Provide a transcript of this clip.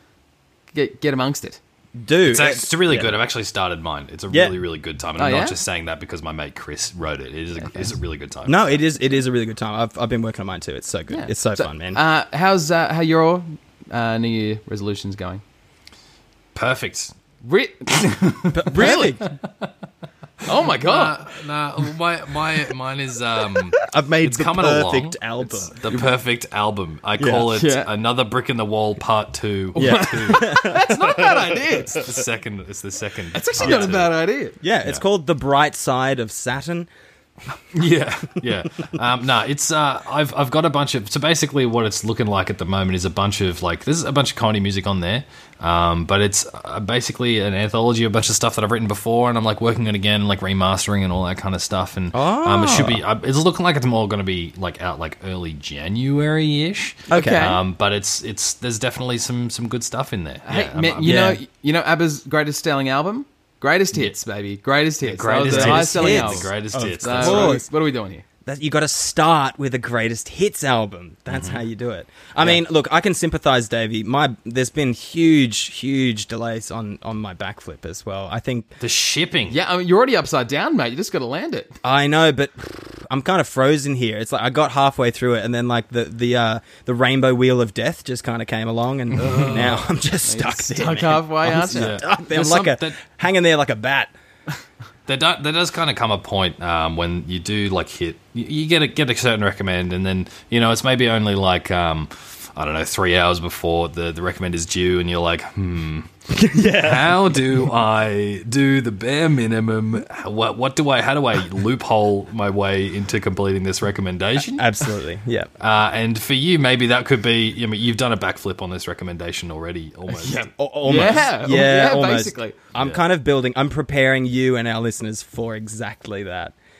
Get get amongst it. Do It's, act- it's really yeah. good. I've actually started mine. It's a Yeah. really, really good time. And Oh, I'm not yeah? just saying that because my mate Chris wrote it. It is a, it's a really good time. No, it is. It is a really good time. I've, I've been working on mine too. It's so good. Yeah. It's so, fun, man. Uh, how's uh, how your uh, New Year resolutions going? Perfect. Re- really, oh my god! Uh, nah, my, my, mine is. Um, I've made It's the coming perfect along. album. It's the perfect album. I call it Yeah. another brick in the wall part two. Yeah. That's not a bad idea. It's, It's the second. It's the second. it's actually part not a two. bad idea. yeah, it's called the bright side of Saturn. Yeah, yeah. Um, no, it's uh, I've I've got a bunch of so basically what it's looking like at the moment is a bunch of like there's a bunch of comedy music on there, um, but it's uh, basically an anthology of a bunch of stuff that I've written before, and I'm like working it again, like remastering and all that kind of stuff, and um, it should be Ah. uh, it's looking like it's more going to be like out like early January ish. Okay. Um, but it's it's there's definitely some some good stuff in there. Hey, um, Yeah, I'm- man, I'm- you yeah. know, you know ABBA's greatest selling album, greatest hits, baby, greatest hits. greatest that was the hits. highest selling Hits. album. The greatest Of hits. So, That's course. right. what are we- right. what are we doing here? That you got to start with a greatest hits album. That's Mm-hmm. how you do it. I mean, look, I can sympathize, Davey. My there's been huge, huge delays on on my backflip as well. I think The shipping. Yeah, I mean, you're already upside down, mate. You just got to land it. I know, but I'm kind of frozen here. It's like I got halfway through it, and then like the the uh, the rainbow wheel of death just kind of came along, and now I'm just stuck there. Tuck man. halfway, aren't you? Yeah. Stuck there. I'm There's like a some- that- hanging there like a bat. There, do, there does kind of come a point um, when you do like hit, you, you get a, get a certain recommend, and then you know it's maybe only like um, I don't know three hours before the the recommend is due, and you're like, hmm, yeah, how do I do the bare minimum? What what do I? How do I loophole my way into completing this recommendation? Absolutely, yeah. Uh, and for you, maybe that could be. I mean, you've done a backflip on this recommendation already, almost. Al- almost. Yeah, oh, yeah, yeah, almost. basically. I'm kind of building. I'm preparing you and our listeners for exactly that.